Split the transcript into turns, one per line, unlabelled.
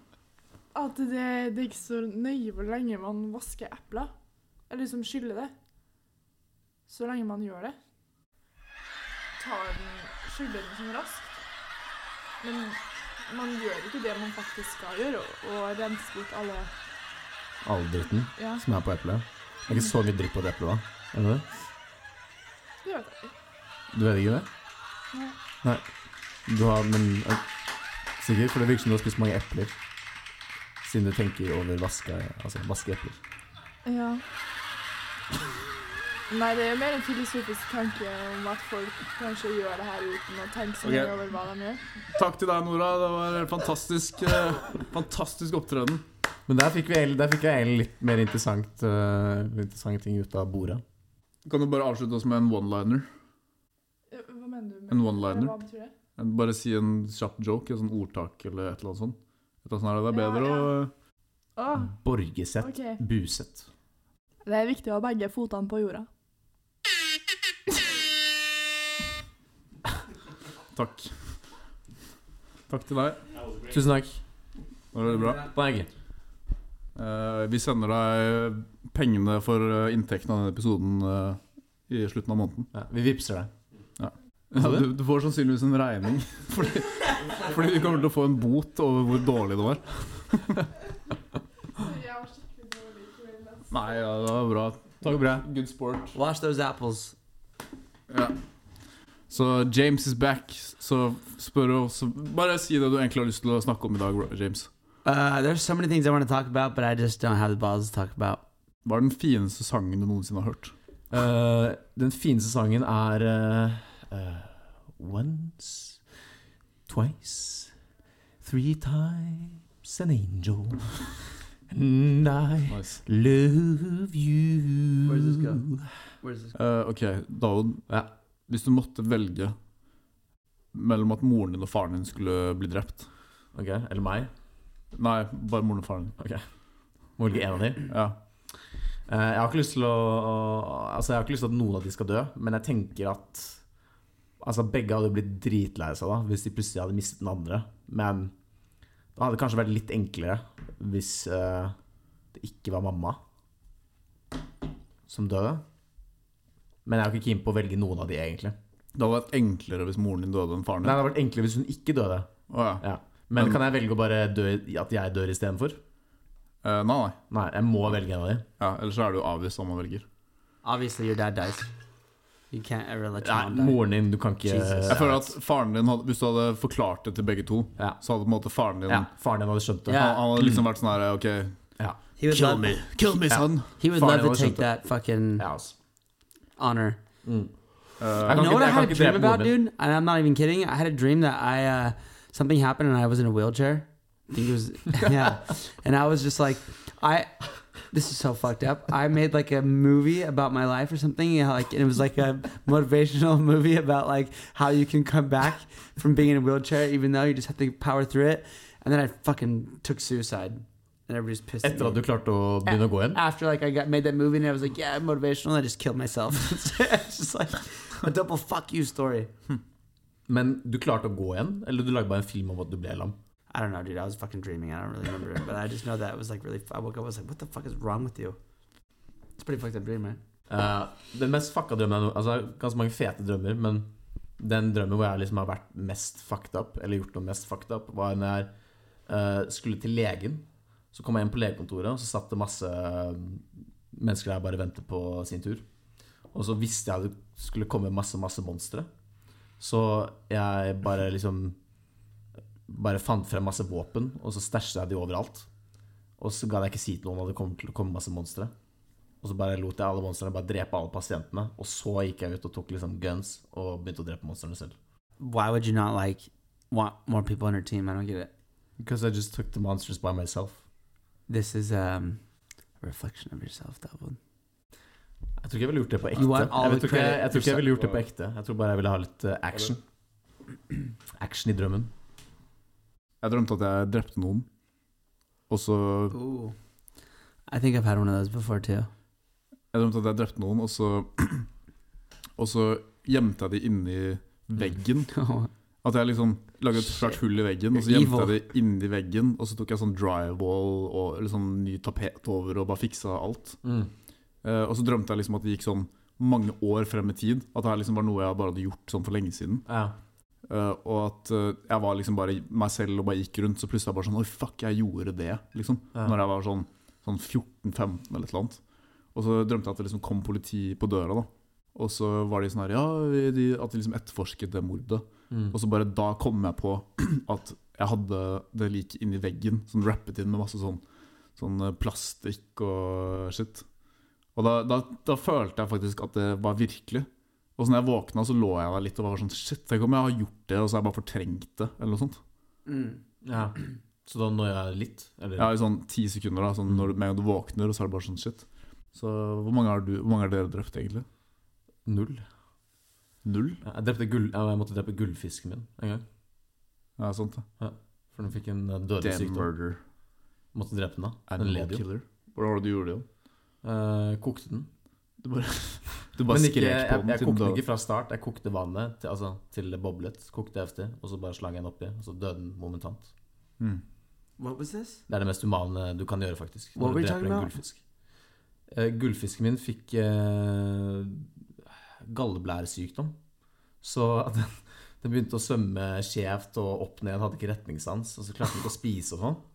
At det, det er ikke så nøye hvor lenge man vasker epler. Eller liksom skyller det. Så lenge man gjør det. Tar den, skyller den sånn raskt. Men man gjør ikke det man faktisk skal gjøre, og, og renser bort alle
All dritten
Ja,
som er på eplet? Det er ikke så mye dritt på det eplet, da? Er det det?
det vet jeg.
Du vet ikke det?
Nei.
Nei. Du har, men eh, Sikkert, for det virker som du har spist mange epler. Siden du tenker over vaske, altså, vaske epler.
Ja. Nei, det er mer en filosofisk tanke om at folk kanskje gjør det her uten å tenke så mye
Ok.
over hva de gjør.
Takk til deg, Nora. Det var en fantastisk, eh, fantastisk opptreden.
Men der fikk, vi, egentlig- der fikk jeg egentlig litt mer interessant, eh, interessante ting ut av bordet.
Kan du bare avslutte oss med en one-liner?
Eh, Hva mener du? med-
En one-liner?
Hva betyr det?
En- Bare si en kjapp joke, en sånn ordtak eller et eller annet sånt. Et eller annet sånt her, det er bedre
Ja,
å
Åh,
Borgesett.
ok.
Buset.
Det er viktig å ha begge fotene på jorda.
Takk. Takk til deg.
Tusen takk.
Det var veldig bra.
Berge.
Eh, vi sender deg pengene for eh, inntekten av denne episoden eh, i slutten av måneden.
Ja, vi vipser deg.
Ja, du, du får sannsynligvis en regning, fordi, fordi vi kommer til å få en bot over hvor dårlig det var.
altså.
Nei, ja, det var bra.
Det går bra.
Good sport.
Wash those apples.
Ja. Så James is back. Så spør oss Bare si det du egentlig har lyst til å snakke om i dag, James.
Uh, there's so many things I want to talk about, but I just don't have the balls to talk about.
Hva er den fineste sangen du noensinne har hørt?
Eh, den fineste sangen er eh, eh, Once, twice, three times an angel. And I
Nice.
love you.
Where does this go? Where's this?
Eh, ok, David.
Ja.
Hvis du måtte velge mellom at moren din og faren din skulle bli drept
Ok, Eller meg.
Nei, bare moren og faren din.
Må velge en av dem.
Ja.
Eh, jeg har ikke lyst til å Altså jeg har ikke lyst til at noen av de skal dø, men jeg tenker at Altså Begge hadde blitt dritlei seg da hvis de plutselig hadde mistet den andre. Men det hadde kanskje vært litt enklere hvis eh, det ikke var mamma som døde. Men jeg er jo ikke keen på å velge noen av de, egentlig.
Det hadde vært enklere hvis moren din døde enn faren
Nei, Det
din.
hadde vært enklere hvis hun ikke døde.
Å, ja.
Ja. Men kan jeg velge å bare dø, i- at jeg dør istedenfor?
Eh, nei, nei.
Nei, jeg må velge en av de.
Ja, ellers så er det jo avvist hva man velger.
Obviously, your dad dies. You can't ever let your mom
Nei,
die.
moren din, du kan ikke
Jesus.
Jeg føler at faren din hadde, Hvis du hadde forklart det til begge to,
Ja.
så hadde på en måte faren din
ja, Faren din hadde skjønt det.
Ja.
han, han hadde liksom vært sånn her OK,
He would
kill
love,
me. Kill me, son.
He would
Fine,
love
I
to
was
take
something.
that fucking
Ja, altså.
honor.
Eh,
Jeg
You
kan
know
ikke-
what I
jeg kan
had a
ikke
dream
drepe
about,
moren min.
dude? And I'm not even kidding. I had a dream that I uh, something happened and I was in a wheelchair. I think it was yeah, and I was just like, I. This is so fucked up. I made like a movie about my life or something. You know, like and it was like a motivational movie about like how you can come back from being in a wheelchair, even though you just have to power through it. And then I fucking took suicide, and everybody's pissed. at
Etter at
me.
du klarte å begynne å gå igjen?
After like I got made that movie and I was like, yeah, motivational. And I just killed myself. it's just like a double fuck you story.
Men du klarte å gå igjen? Eller du lagde bare en film om at du ble lam?
I don't know, dude. I was fucking dreaming. I don't really remember it, but I just know that it was like really. I woke up. I was like, "What the fuck is wrong with you?" It's a pretty fucked up dream, right?
Eh, den mest fucka drømmen jeg no- Altså, jeg har ganske mange fete drømmer, men den drømmen hvor jeg liksom har vært mest fucked up, eller gjort noe mest fucked up, var når jeg eh, skulle til legen. Så kom jeg inn på legekontoret, og så satt det masse eh, mennesker der og bare ventet på sin tur. Og så visste jeg det skulle komme masse, masse monstre. Så jeg bare liksom Bare fant frem masse våpen, og så stæsja jeg de overalt. Og så ga jeg ikke si til noen at det kom til å komme masse monstre. Og så bare lot jeg alle monstrene bare drepe alle pasientene. Og så gikk jeg ut og tok liksom guns og begynte å drepe monstrene selv.
Why would you not like want more people on your team? I don't get it.
Because I just took the monsters by myself.
This is um, a reflection of yourself, that one.
Jeg tror ikke jeg ville gjort det på ekte.
You want all
Jeg, vet
the
ikke, jeg,
credit.
jeg tror ikke jeg ville gjort det på ekte Jeg tror bare jeg ville ha litt eh, action. Action i drømmen.
Jeg drømte at jeg drepte noen, og så
Ooh. I think I've had one of those before too.
Jeg drømte at jeg drepte noen, og så Og så gjemte jeg de inni veggen. At jeg liksom lagde et svært hull i veggen, og så gjemte jeg det inni veggen. Og så tok jeg sånn drywall og eller sånn ny tapet over og bare fiksa alt. Eh, og så drømte jeg liksom at det gikk sånn mange år frem i tid. At det her liksom var noe jeg bare hadde gjort sånn for lenge siden.
Ja.
Eh, og at eh, jeg var liksom bare meg selv og bare gikk rundt. Så plutselig er jeg bare sånn Oi, fuck, jeg gjorde det, liksom.
Ja.
Når jeg var sånn, sånn 14-15 eller et eller annet. Og så drømte jeg at det liksom kom politi på døra, da. Og så var de sånn her Ja, vi- de, at de liksom etterforsket det mordet.
Mm.
Og så bare da kom jeg på at jeg hadde det like inni veggen, sånn rappet inn med masse sånn, sånn eh, plastikk og shit. Og da, da, da følte jeg faktisk at det var virkelig. Og så når jeg våkna, så lå jeg der litt og var sånn Shit, tenk om jeg har gjort det, og så har jeg bare fortrengt det, eller noe sånt.
Mm.
Ja. Så da når jeg litt? Eller?
Jeg har jo sånn ti sekunder, da, sånn når du, med en gang du våkner, og så er det bare sånn shit. Så hvor mange har, du, hvor mange har dere drept, egentlig?
Null.
Null?
Jeg, drepte gull, ja, jeg måtte drepe gullfisken min en gang.
Ja, sant det.
For den fikk en eh, dødelig
Damn
sykdom.
murder.
Måtte drepe den da. Den
Animal
led jo.
killer. Hvordan var det du gjorde det? da?
Eh, kokte den.
Du bare
Men ikke,
skrek
jeg,
på den
jeg
til den
kokte den
døde.
ikke fra start. Jeg kokte vannet til, altså, til det boblet. Kokte jeg efter, og så bare slang jeg den oppi, og så døde den momentant.
Mm.
What was this?
Det er det mest humane du kan gjøre, faktisk.
What
når
were you
du dreper
talking
en
about?
gullfisk. Eh, gullfisken min fikk eh, galleblæresykdom. Så at den, den begynte å svømme skjevt og opp ned, hadde ikke retningssans. Og så klarte den ikke å spise og sånn.